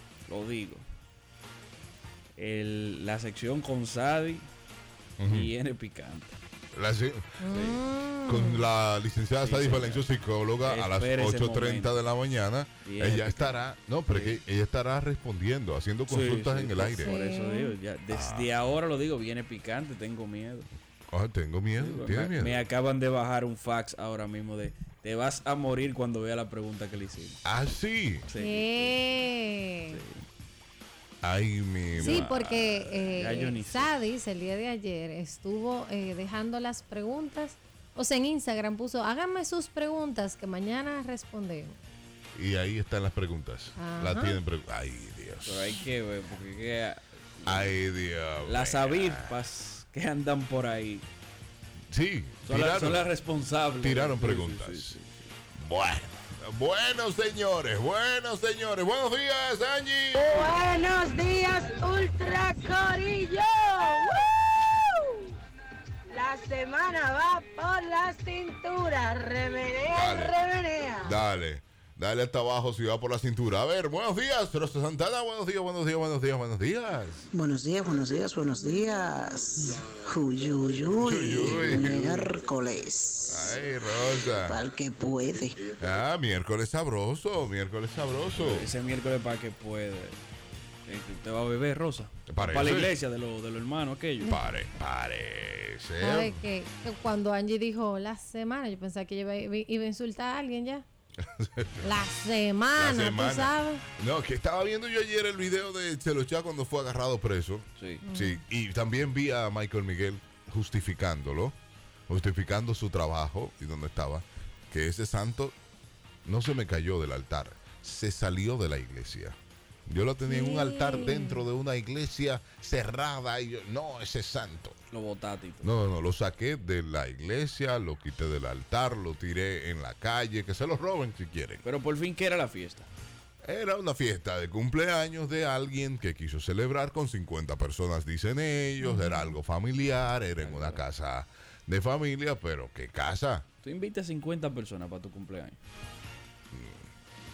lo digo, el- la sección con Sadi viene picante. La se- Mm. Con la licenciada Mm. Sí, Sadis señora. Valencio, psicóloga, a las Espere ese 8.30 de la mañana. Bien. Ella estará, no, pero es que ella estará respondiendo, haciendo consultas Sí, sí, en el por- aire. Por eso digo, ya, desde ahora lo digo, viene picante, tengo miedo. Ah, tengo miedo, tiene Me, miedo. me acaban de bajar un fax ahora mismo de te vas a morir cuando vea la pregunta que le hicimos. Ah, sí. Sí. Eh. Ay, mi Sí, ma- porque eh, Ya yo ni sé. Sadis el día de ayer estuvo eh, dejando las preguntas. O sea, en Instagram puso, háganme sus preguntas que mañana respondemos. Y ahí están las preguntas. Ajá. La tienen pre- Ay, Dios. Pero hay que ver, porque que- Ay, Dios. las mío. avispas que andan por ahí Sí, son, las, son las tiraron, responsables. tiraron Sí, sí, preguntas. sí, sí. Bueno. Buenos señores, buenos señores. Buenos días, Angie. Buenos días, Ultra Corillo. ¡Woo! La semana va por la cintura. Remenea, Dale. remenea. Dale, dale hasta abajo si va por la cintura. A ver, buenos días, Rosa Santana, buenos días, buenos días, buenos días, buenos días. Buenos días, buenos días, buenos días. Uy, uy, uy. Uy, uy. Miércoles. Ay, Rosa. Para el que puede. Ah, miércoles sabroso, miércoles sabroso. Ese miércoles para que puede. Eh, Usted va a beber, Rosa. Parece. Para la iglesia de los de los hermanos aquellos. Pare, parece. ¿Sabe qué? Que Cuando Angie dijo la semana, yo pensaba que iba, iba- iba a insultar a alguien ya. la semana, La semana. ah, tú sabes. No, que estaba viendo yo ayer el video de Chelochá cuando fue agarrado preso. Sí. Sí, y también vi a Michael Miguel justificándolo, justificando su trabajo y donde estaba, que ese santo no se me cayó del altar, se salió de la iglesia. Yo lo tenía en un altar Sí. dentro de una iglesia cerrada y yo, no, ese santo. Lo botaste y todo. No, no, no, lo saqué de la iglesia, lo quité del altar, lo tiré en la calle, que se lo roben si quieren. Pero por fin que era la fiesta. Era una fiesta de cumpleaños de alguien que quiso celebrar con 50 personas, dicen ellos. Era algo familiar, era en una casa de familia, pero ¿qué casa? Tú invitas 50 personas para tu cumpleaños.